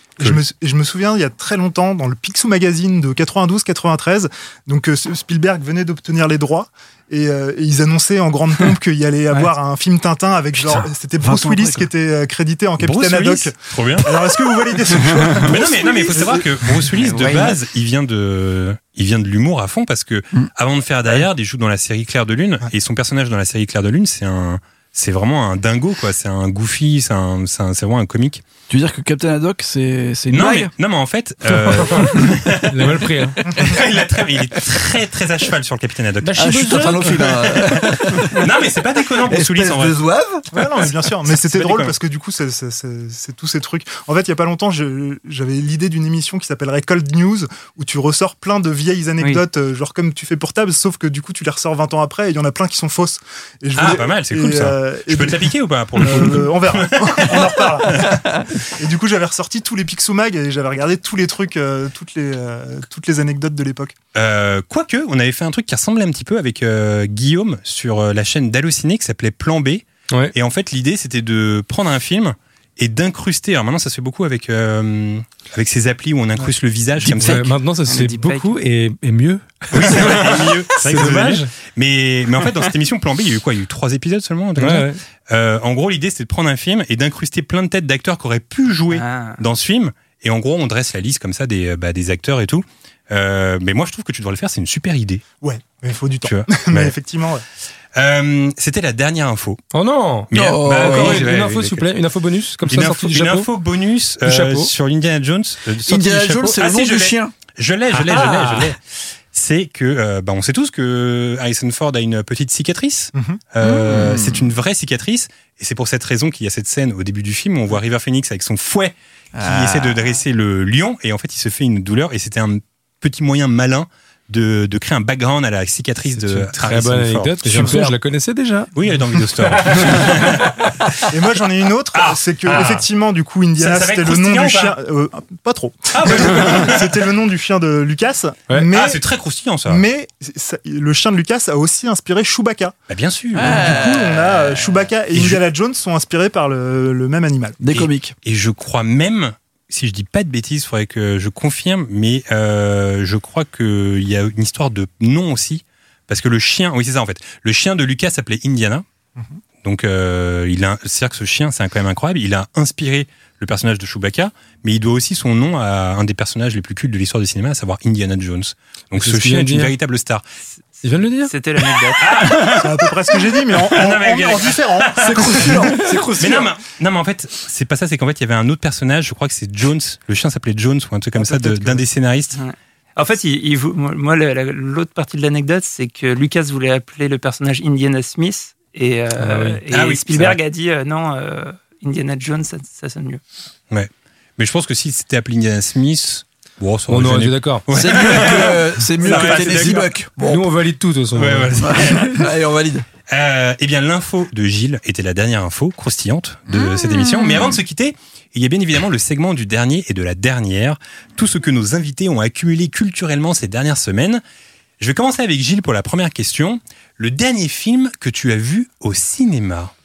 Je me, je me souviens, il y a très longtemps, dans le Picsou Magazine de 92-93, donc Spielberg venait d'obtenir les droits et, euh, et ils annonçaient en grande pompe qu'il y allait avoir un film Tintin avec genre, c'était 20 Bruce Willis après, qui était crédité en Bruce Capitaine Willis Haddock. Trop bien. Alors est-ce que vous validez ce choix? Mais non, mais non, mais il faut savoir que Bruce Willis de base, il vient de, il vient de l'humour à fond parce que Mm. avant de faire Die Hard, il joue dans la série Claire de Lune et son personnage dans la série Claire de Lune, c'est un, c'est vraiment un dingo quoi. C'est un goofy, c'est vraiment un comique. Tu veux dire que Captain Haddock, c'est une Non mais, non mais en fait, euh, Il a mal pris. Hein. il, a très- il est très très à cheval sur le Capitaine Haddock. Ah, je suis totalophile. hein. non mais c'est pas déconnant Bruce Willis en vrai. zouave Ouais, non, mais bien sûr. Mais c'était drôle déconnant. parce que du coup, c'est- tous ces trucs. En fait, il y a pas longtemps, j'avais l'idée d'une émission qui s'appellerait Cold News où tu ressors plein de vieilles anecdotes, euh, genre comme tu fais pour table, sauf que du coup, tu les ressors 20 ans après et il y en a plein qui sont fausses. Et je Ah, pas mal, c'est cool, ça. euh, Je peux te la piquer ou pas pour le Euh, on verra, on en reparle. Et du coup, j'avais ressorti tous les Pixomag et j'avais regardé tous les trucs, euh, toutes, les, euh, toutes les anecdotes de l'époque. Euh, Quoique, on avait fait un truc qui ressemblait un petit peu avec euh, Guillaume sur euh, la chaîne d'Allociné qui s'appelait Plan B. Ouais. Et en fait, l'idée, c'était de prendre un film et d'incruster. Alors maintenant, ça se fait beaucoup avec, euh, avec ces applis où on incruste le visage comme ça. Ouais, maintenant, ça se fait beaucoup et, et mieux. Oui, c'est vrai, mieux. C'est dommage. Mais, mais en fait, dans cette émission Plan B, il y a eu quoi? Il y a eu trois épisodes seulement Ouais, ouais. Euh, En gros, l'idée, c'était de prendre un film et d'incruster plein de têtes d'acteurs qui auraient pu jouer Ah. dans ce film. Et en gros, on dresse la liste comme ça des, euh, bah, des acteurs et tout. Euh, mais moi, je trouve que tu devrais le faire. C'est une super idée. Ouais, mais il faut du temps. Tu vois? mais Ouais. effectivement, ouais. Euh, C'était la dernière info. Oh non Mais, Oh, bah, Encore oui, une, ouais, info, oui, s'il vous plaît. Une info bonus, comme Une ça, info, sortie du une info bonus euh, sur l'Indiana Jones. euh, Indiana. Jones, c'est Ah, le si, nom du chien. Je l'ai, je l'ai, je Ah. l'ai, je l'ai. C'est que, euh, bah, on sait tous que Harrison Ford a une petite cicatrice. Mhm. Euh, Mm. C'est une vraie cicatrice. Et c'est pour cette raison qu'il y a cette scène au début du film où on voit River Phoenix avec son fouet qui Ah. essaie de dresser le lion. Et en fait, il se fait une douleur. Et c'était un petit moyen malin de, de créer un background à la cicatrice de une très Harrison bonne anecdote. Je la connaissais déjà. Oui, elle est dans Video Store. Et moi, j'en ai une autre. c'est que, Ah. effectivement, du coup, Indiana, c'était le nom du chien. pas euh, pas trop. ah, bah, c'était le nom du chien de Lucas. Ouais. Mais, ah, c'est très croustillant ça. mais ça- le chien de Lucas a aussi inspiré Chewbacca. Bah, bien sûr. Du coup, on a Chewbacca et, Et je- Indiana Jones sont inspirés par le, le même animal. Des Et- comiques. Et je crois même, si je dis pas de bêtises, il faudrait que je confirme, mais euh, je crois qu'il y a une histoire de nom aussi. Parce que le chien, oui, c'est ça en fait. Le chien de Lucas s'appelait Indiana. Donc, euh, il a, c'est-à-dire que ce chien, c'est quand même incroyable. Il a inspiré le personnage de Chewbacca, mais il doit aussi son nom à un des personnages les plus cultes de l'histoire du cinéma, à savoir Indiana Jones. Donc, ce chien est une dire. véritable star. Il vient de le dire C'était l'anecdote. C'est à peu près ce que j'ai dit, mais en, en- Ah, non, mais en- différent. C'est croustillant. C'est Mais non, mais, non, mais en fait, c'est pas ça. C'est qu'en fait, il y avait un autre personnage. Je crois que c'est Jones. Le chien s'appelait Jones ou un truc comme Ah, ça que- d'un des scénaristes. En fait, il, il vou- moi, moi, la- la- l'autre partie de l'anecdote, c'est que Lucas voulait appeler le personnage Indiana Smith et, euh, Ah oui. et Ah oui, Spielberg a dit euh, non, euh, Indiana Jones, ça, ça sonne mieux. Mais je pense que si c'était appelé Indiana Smith, bon, ça On aurait été d'accord. Ouais. C'est mieux que, c'est mieux que Tennessee. Nous, on valide tout, de toute façon. Ouais, ouais. Allez, on valide. Euh, eh bien, l'info de Gilles était la dernière info croustillante de cette émission. Mais avant de se quitter, il y a bien évidemment le segment du dernier et de la dernière. Tout ce que nos invités ont accumulé culturellement ces dernières semaines. Je vais commencer avec Gilles pour la première question. Le dernier film que tu as vu au cinéma?